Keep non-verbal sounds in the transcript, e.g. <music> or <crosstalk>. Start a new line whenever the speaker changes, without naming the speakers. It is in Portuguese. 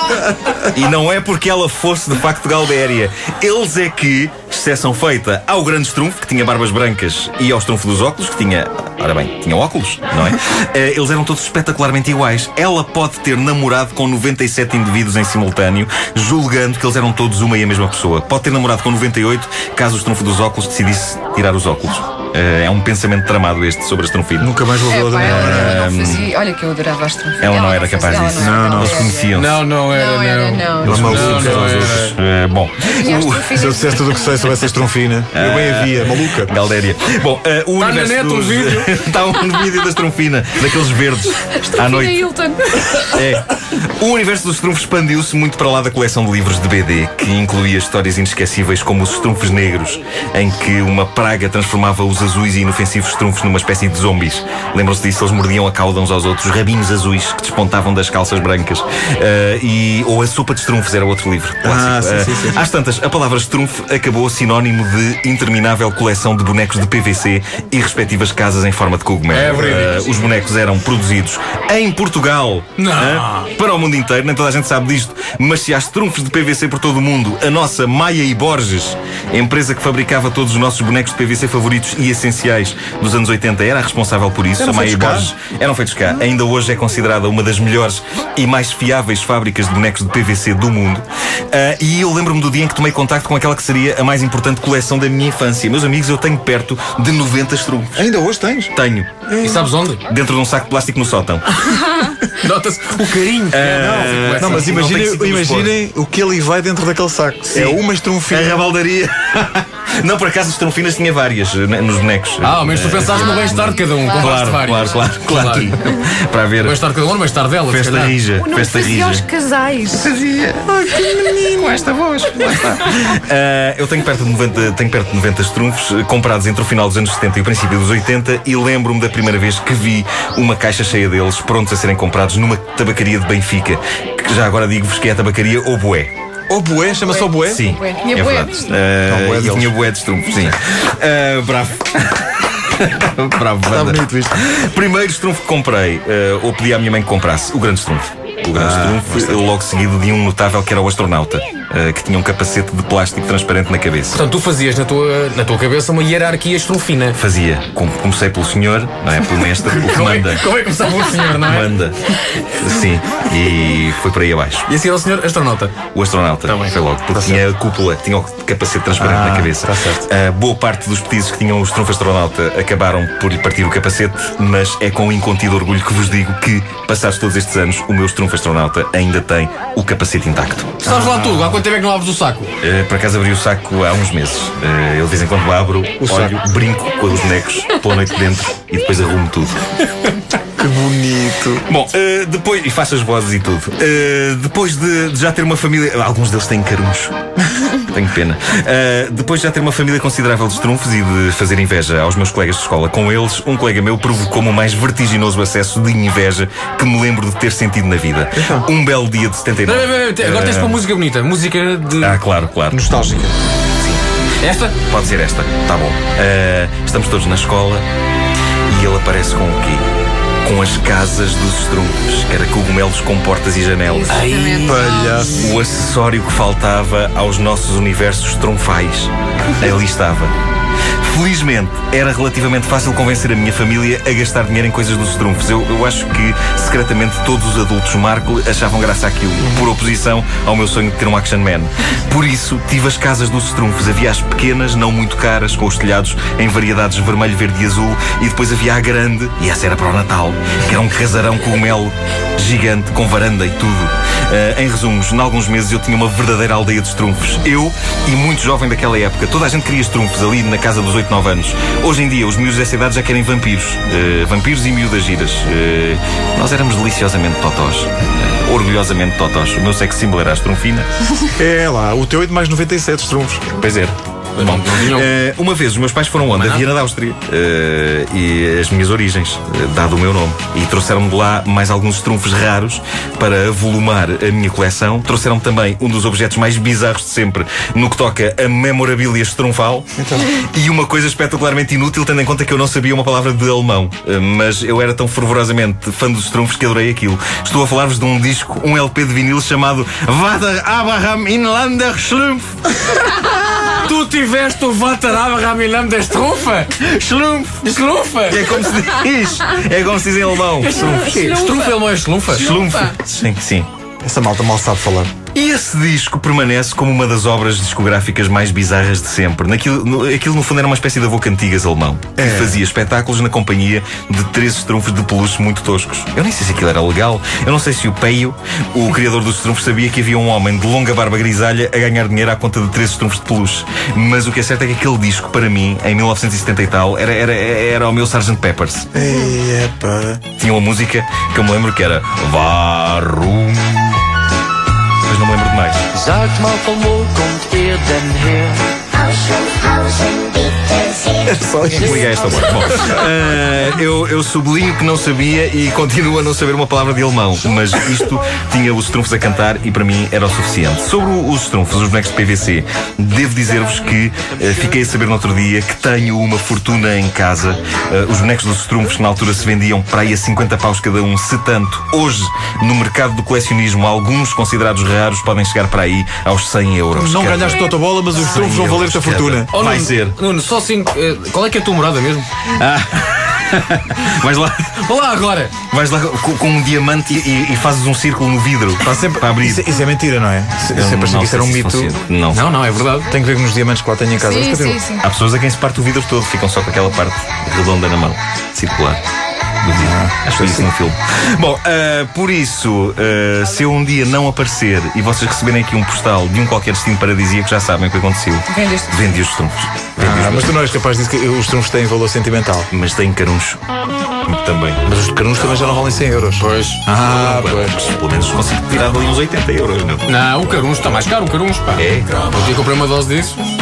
E não é porque ela fosse de facto Galdéria. Eles é que, exceção feita ao grande estrunfo, que tinha barbas brancas, e ao estrunfo dos óculos, que tinha. Ora bem, tinha óculos, não é? Eh, Eles eram todos espetacularmente iguais. Ela pode ter namorado com 97 indivíduos em simultâneo, julgando que eles eram todos uma e a mesma pessoa. Pode ter namorado com 98, caso o estrunfo dos óculos decidisse tirar os óculos. Eh, É um pensamento tramado este sobre a estrunfina.
Nunca mais vou
É,
ver
pá, ela,
outra.
ela não fazia. Olha que eu adorava as trunfas.
assim. Ela não era capaz
fazia-
disso.
ela
Não, não.
Eles conheciam-se.
Não, não era,
Não era, não.
é
Ela maluca.
Não, não era.
Eh, Bom.
E as
Se
o-
eu
trufinas-
dissesse tudo o que sei sobre essa estrunfina, eu bem havia, maluca.
Galdéria. Bom, eh,
Tá
o
na
universo
net um
dos- <laughs>
vídeo.
Está um vídeo da estrunfina, daqueles verdes, à
Trufina
noite.
Hilton.
É. O universo dos trunfos expandiu-se muito para lá da coleção de livros de BD, que incluía histórias inesquecíveis como os trunfos negros, em que uma praga transformava os azuis e inofensivos trunfos numa espécie de zombies. Lembram-se disso? Eles mordiam a cauda uns aos outros, rabinhos azuis que despontavam das calças brancas. Ah, e, ou a sopa de trunfos era outro livro.
Ah,
Clássico. Eh,
sim, sim, sim.
É. Às tantas, a palavra estrunfo acabou sinónimo de interminável coleção de bonecos de PVC e respectivas casas em forma de cogumelo.
É verdade.
Eh, os bonecos eram produzidos em Portugal
Não.
hã? para o mundo inteiro, nem toda a gente sabe disto, mas se há estrunfos de PVC por todo o mundo, a nossa Maia e Borges, empresa que fabricava todos os nossos bonecos de PVC favoritos e essenciais dos anos 80, era a responsável por isso.
Eram
a Maia e
feitos cá?
Borges eram feitos cá. Ainda hoje é considerada uma das melhores e mais fiáveis fábricas de bonecos de PVC do mundo. Ah, e eu lembro-me do dia em que tomei contacto com aquela que seria a mais importante coleção da minha infância. Meus amigos, eu tenho perto de 90 estrunfos.
Ainda hoje tens?
Tenho.
E sabes onde?
Dentro de um saco de plástico no sotão.
Nota-se o carinho.
Ah,
Não, mas
Não tem
imaginem,
sítio nos
imaginem o que ele vai dentro daquele saco. É uma
A
estrunfina.
rabaldaria. <laughs> Não, por acaso, as trunfinas tinha várias eh, nos bonecos. Eh,
Ah, ao menos tu pensaste no bem-estar de cada um. Compraste
Claro, claro,
vários.
claro, claro. <laughs> Para
O
ver.
bem-estar de cada um, o bem-estar dela, se
Festa
calhar.
rija.
Não
Festa
fazia aos
rija.
casais.
Fazia. Ai, que menino. esta voz. Eh, eu tenho perto de 90, tenho perto de 90 trunfos eh, comprados entre o final dos anos 70 e o princípio dos 80 e lembro-me da primeira vez que vi uma caixa cheia deles prontos a serem comprados numa tabacaria de Benfica, que já agora digo-vos que é a tabacaria Oboé.
Ou boé, chama-se o boé?
Sim,
Bué.
é
Tinha bué.
verdade. Ah,
Não, bué
e
deles.
tinha bué de
<laughs>
estrumpo, sim. Ah, bravo. <laughs> bravo,
Está
banda.
Tá bonito isto.
<laughs> Primeiro estrunfo que comprei, eh, ou pedi à minha mãe que comprasse, o grande estrunfo. O grande estrunfo, eh, logo seguido de um notável que era o astronauta, eh, que tinha um capacete de plástico transparente na cabeça.
Portanto, tu fazias na tua, na tua cabeça uma hierarquia estrunfina.
Fazia, com- comecei pelo senhor, não é? Pelo mestre, o <laughs> que
Como é,
manda.
como é que começava o senhor, não é?
Manda. Sim, e foi para aí abaixo.
E assim era o senhor astronauta.
O astronauta
Tá bem.
foi logo, porque tinha a cúpula, tinha o capacete transparente
Ah,
na cabeça.
tá certo.
Ah, boa parte dos petizes que tinham os trunfos astronauta acabaram por lhe partir o capacete, mas é com incontido orgulho que vos digo que, passados todos estes anos, o meu trunfo trunfo astronauta ainda tem o capacete intacto.
Sabes
Ah.
lá tudo, há quanto tempo é que não abres o saco?
Eh, por acaso abri o saco há uns meses. Eh, eu de vez em quando abro, olho, brinco com os bonecos, pôr a noite dentro e depois arrumo tudo.
Que bonito.
Bom, eh, depois. E faço as vozes e tudo. Eh, depois de, de já ter uma família. Alguns deles
<laughs>
têm carunhos. Tenho pena. Eh, depois de já ter uma família considerável de trunfos e de fazer inveja aos meus colegas de escola com eles, um colega meu provocou-me o mais vertiginoso acesso de inveja que me lembro de ter sentido na vida.
Então?
Um belo dia de 79.
Peraí, peraí, peraí, Agora tens
Eh,
para música bonita. Música de.
Ah, claro, claro.
Nostálgica.
Esta?
Pode ser esta, tá bom. Ah, estamos todos na escola e ele aparece com o quê? Com as casas dos estrumes, que era cogumelos com portas e janelas.
Exatamente.
Palhaço.
O acessório que faltava aos nossos universos tronfais. Ali estava. Felizmente, era relativamente fácil convencer a minha família a gastar dinheiro em coisas dos trunfos. Eu, eu acho que, secretamente, todos os adultos Marco achavam graça àquilo, por oposição ao meu sonho de ter um action man. Por isso, tive as casas dos trunfos. Havia as pequenas, não muito caras, com os telhados em variedades vermelho, verde e azul, e depois havia a grande, e essa era para o Natal, que era um casarão cogumelo gigante, com varanda e tudo. Ah, em resumos, em alguns meses eu tinha uma verdadeira aldeia dos trunfos. Eu e muito jovem daquela época. Toda a gente queria os trunfos ali na casa dos 8, 9 anos. Hoje em dia, os miúdos dessa idade já querem vampiros. Ah, vampiros e miúdas giras. Ah, nós éramos deliciosamente totós. Ah, orgulhosamente totós. O meu sex symbol era a estrunfina.
É lá, o teu 8 mais 97 trunfos.
Pois é. Bom,
tinham.
eh, uma vez os meus pais foram onde? A Viena da Áustria. Eh, e as minhas origens, eh, dado o meu nome. E trouxeram-me de lá mais alguns trunfos raros para avolumar a minha coleção. Trouxeram-me também um dos objetos mais bizarros de sempre no que toca a memorabilia estrunfal. <laughs> E uma coisa espetacularmente inútil, tendo em conta que eu não sabia uma palavra de alemão. Eh, mas eu era tão fervorosamente fã dos trunfos que adorei aquilo. Estou a falar-vos de um disco, um LP de vinil chamado Vader Abraham Inlander Schlumpf.
Tu tiveste o Vataraba Ramilham da estrufa?
Schlumpf!
Estrufa!
É como se diz. É como se diz em alemão.
Estrufa, ele não é estrufa?
Schlumpf. Sim, sim.
Essa malta mal sabe falar.
E esse disco permanece como uma das obras discográficas mais bizarras de sempre. Naquilo, no, aquilo, no fundo, era uma espécie de avô cantigas alemão. Que fazia espetáculos na companhia de três estrunfos de peluche muito toscos. Eu nem sei se aquilo era legal. Eu não sei se o Peio, o criador dos estrunfos, sabia que havia um homem de longa barba grisalha a ganhar dinheiro à conta de três estrunfos de peluche. Mas o que é certo é que aquele disco, para mim, em 1970 e tal, era, era, era o meu Sgt. Peppers.
Ei, epa.
Tinha uma música que eu me lembro que era Varum. Mas não me lembro de mais.
Sagt mal, von wo kommt ihr denn her?
Oh,
Aus Schuffhausen, bitte sehr.
É só isso.
Liga esta agora. Bom, eh, eu, eu sublinho que não sabia e continuo a não saber uma palavra de alemão, mas isto tinha os trunfos a cantar e para mim era o suficiente. Sobre o- os trunfos, os bonecos de PVC, devo dizer-vos que eh, fiquei a saber no outro dia que tenho uma fortuna em casa. Eh, os bonecos dos trunfos na altura se vendiam para aí a 50 paus cada um, se tanto. Hoje, no mercado do colecionismo, alguns considerados raros podem chegar para aí aos 100 euros.
Não
cada
ganhaste
um.
totobola, mas os trunfos vão valer-te a
Cada.
fortuna.
Oh,
Vai
Nuno,
ser.
Nuno, só assim. eh, Qual é que é a tua morada mesmo?
Vais lá.
Vá lá agora!
Vais lá com, com um diamante e, e- e fazes um círculo no vidro. Está sempre para abrir.
Isso, isso é mentira, não é? Se-
Eu
Sempre achei
não
que isso era um
sei se
mito.
funciona. Não.
Não, não, é verdade.
Tenho que ver nos diamantes que lá tenho em casa. Mas,
Sim,
quer
sim,
dizer,
sim.
Há pessoas a quem se parte o vidro todo, ficam só com aquela parte redonda na mão, circular. Do vidro.
Ah,
Acho que vi
assim.
isso num filme. Bom, ah, por isso, ah, se eu um dia não aparecer e vocês receberem aqui um postal de um qualquer destino paradisíaco, já sabem o que aconteceu.
Vendeste.
Vendi os trunfos. Vendi
Ah,
os
mas
meus-
tu não és capaz de dizer que os trunfos têm valor sentimental.
Mas tem caruncho. Também.
Mas os carunhos também já não valem 100 euros. Pois. Ah, pois.
Mas pelo menos consigo tirar dali uns 80 euros, não?
Não, o caruncho está mais caro, o caruncho, pá.
É?
Outro dia comprei uma dose disso.